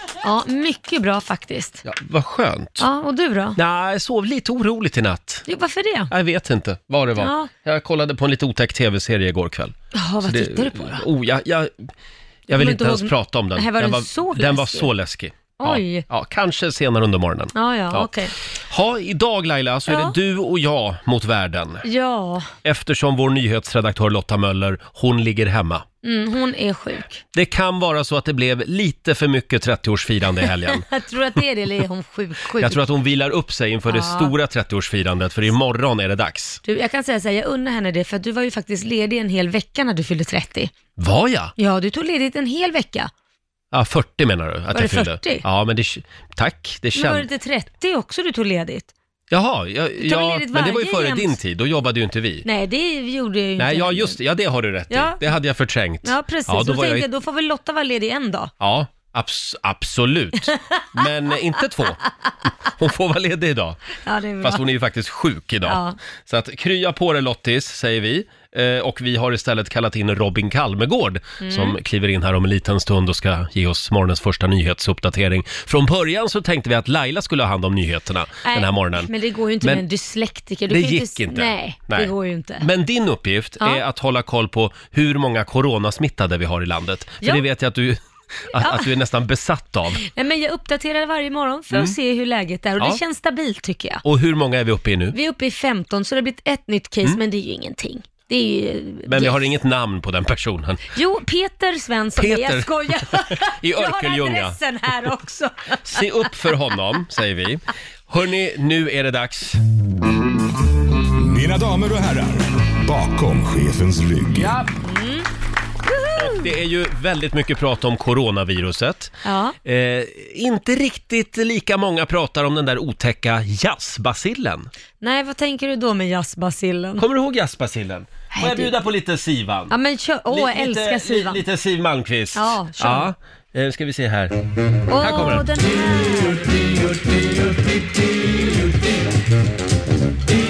Ja, mycket bra faktiskt. Ja, vad skönt. Ja, och du då? Nej, jag sov lite oroligt i natt. Jo, varför det? Jag vet inte vad det var. Ja. Jag kollade på en lite otäck tv-serie igår kväll. Jaha, vad Så det- tittar du på då? Oh, jag, jag, jag vill Kommer inte du ens ihåg- prata om den. Nej, var den, den så den var läskig? så läskig. Ja, Oj. ja, kanske senare under morgonen. Ja, ja, Ja. okej. Ha, idag Laila så är det Ja. du och jag mot världen. Ja, Eftersom vår nyhetsredaktör Lotta Möller, hon ligger hemma. mm, hon är sjuk. Det kan vara så att det blev lite för mycket 30-årsfirande i helgen. Jag tror att det är det, eller är hon sjuk? sjuk? Jag tror att hon vilar upp sig inför det Ja. stora 30-årsfirandet, för imorgon är det dags. Du, jag kan säga så här, jag unnar henne det, för att du var ju faktiskt ledig en hel vecka när du fyllde 30. Var jag? Ja, du tog ledigt en hel vecka. Ja, 40 menar du att det jag fyllde. 40? Ja, men det... Tack, det Men var det känns... inte 30 också du tog ledigt? Jaha, jag, tar väl ja, ledigt men det var ju varje före jämt? din tid, då jobbade ju inte vi. Nej, det gjorde jag ju inte. Nej, ja just det. ja det har du rätt Ja. i. Det hade jag förträngt. Ja, precis. Ja, då då, var jag tänkte i- jag, då får väl Lotta vara ledig en dag. Ja, abs- absolut. Men inte två. Hon får vara ledig idag. Ja, det är bra. Fast hon är ju faktiskt sjuk idag. Ja. Så att krya på dig Lottis, säger vi. Eh, och vi har istället kallat in Robin Kalmegård Mm. som kliver in här om en liten stund och ska ge oss morgonens första nyhetsuppdatering. Från början så tänkte vi att Laila skulle ha hand om nyheterna den här Nej, morgonen. Men det går ju inte Men med en dyslektiker. Du det kan ju gick inte. Nej, Nej. det går ju inte. Men din uppgift Ja. är att hålla koll på hur många coronasmittade vi har i landet. För Ja. det vet jag att du, att, att du är nästan besatt av. Nej, men jag uppdaterar varje morgon för att se hur läget är och Mm. Ja. det känns stabilt tycker jag. Och hur många är vi uppe i nu? Vi är uppe i 15 så det har blivit ett nytt case Mm. men det är ju ingenting. Det är ju... Men vi det- har inget namn på den personen. Jo, Peter Svensson. Nej, Peter. Jag skojar. I Jag har Örkelljunga. adressen här också. Se upp för honom, säger vi. Hörni, nu är det dags. Mina damer och herrar, bakom chefens rygg. Det är ju väldigt mycket prat om coronaviruset. Ja. Eh, inte riktigt lika många pratar om den där otäcka jazzbasillen. Nej, vad tänker du då med jazzbasillen? Kommer du ihåg jazzbasillen? Får jag det- bjuda på lite Sivan? Ja, men kör. Åh, jag Li- lite- älskar Sivan. li- Lite Siv Malmkvist. Ja, kör. ja. Eh, ska vi se här. Åh, här kommer den. den här.